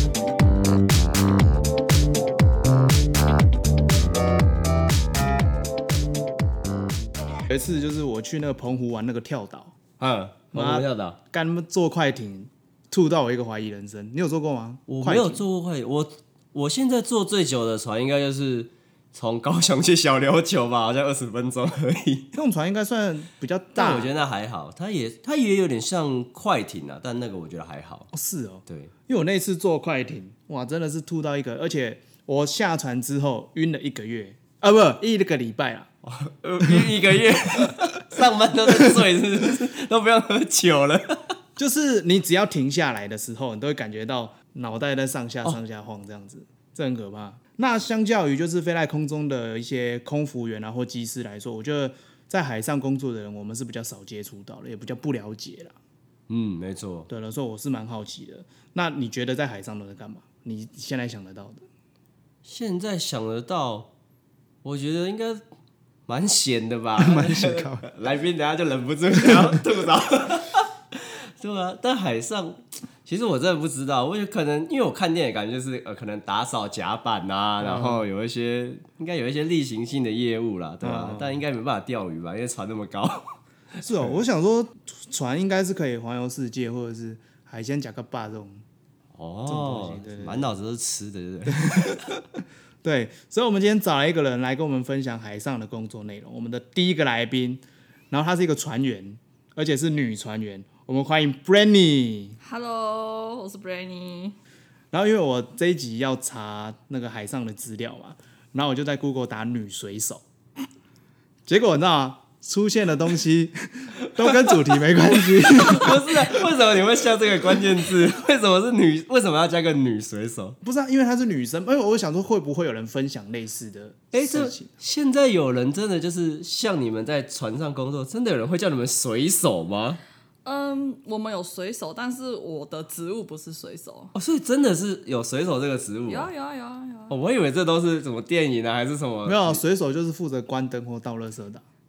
有一次就是我去那个澎湖玩那个跳岛，嗯，我妈不跳岛，干他妈坐快艇，吐到我一个怀疑人生。你有坐过吗？我快没有艇坐过快艇，我我现在坐最久的船应该就是从高雄去小琉球吧，好像二十分钟而已。那种船应该算比较大，但我觉得那还好，它也它也有点像快艇啊，但那个我觉得还好。哦是哦，对，因为我那一次坐快艇，哇，真的是吐到一个，而且我下船之后晕了一个月，啊不，一个礼拜啊，呃，一一个月 上班都在醉，是不是？都不用喝酒了。就是你只要停下来的时候，你都会感觉到脑袋在上下上下晃这样子，这很可怕。那相较于就是飞在空中的一些空服员啊或机师来说，我觉得在海上工作的人，我们是比较少接触到的，也比较不了解啦。嗯，没错。对了，所以我是蛮好奇的。那你觉得在海上都在干嘛？你现在想得到的？现在想得到，我觉得应该蛮闲的吧， 蛮闲靠。来宾等下就忍不住想要吐槽。 对啊，但海上其实我真的不知道，我有可能因为我看电影，感觉就是呃，可能打扫甲板嗯啊，然后有一些应该有一些例行性的业务啦，对吧、啊嗯但应该没办法钓鱼吧，因为船那么 高。是哦，我想说船应该是可以环游世界，或者是海鲜夹个霸这种。这种哦东西对对对，满脑子都是吃的，对不对？ 对，所以我们今天找来一个人来跟我们分享海上的工作内容。我们的第一个来宾，然后她是一个船员，而且是女船员。我们欢迎 Branny。 Hello，我是 Branny。然后因为我这一集要查那个海上的资料嘛，然后我就在 Google 打女水手，结果你知道吗？出现的东西都跟主题没关系。不是啊，为什么你会下这个关键字？ 为什么是女？为什么要加个女水手？不是啊，因为她是女生，因为我想说会不会有人分享类似的哎、事这情？现在有人真的就是像你们在船上工作，真的有人会叫你们水手吗？嗯，我们有水手，但是我的职务不是水手。哦，所以真的是有水手这个职务、有啊啊有啊有啊有啊。哦，我以为这都是什么电影啊，还是什么？没有水手就是负责关灯或倒垃圾的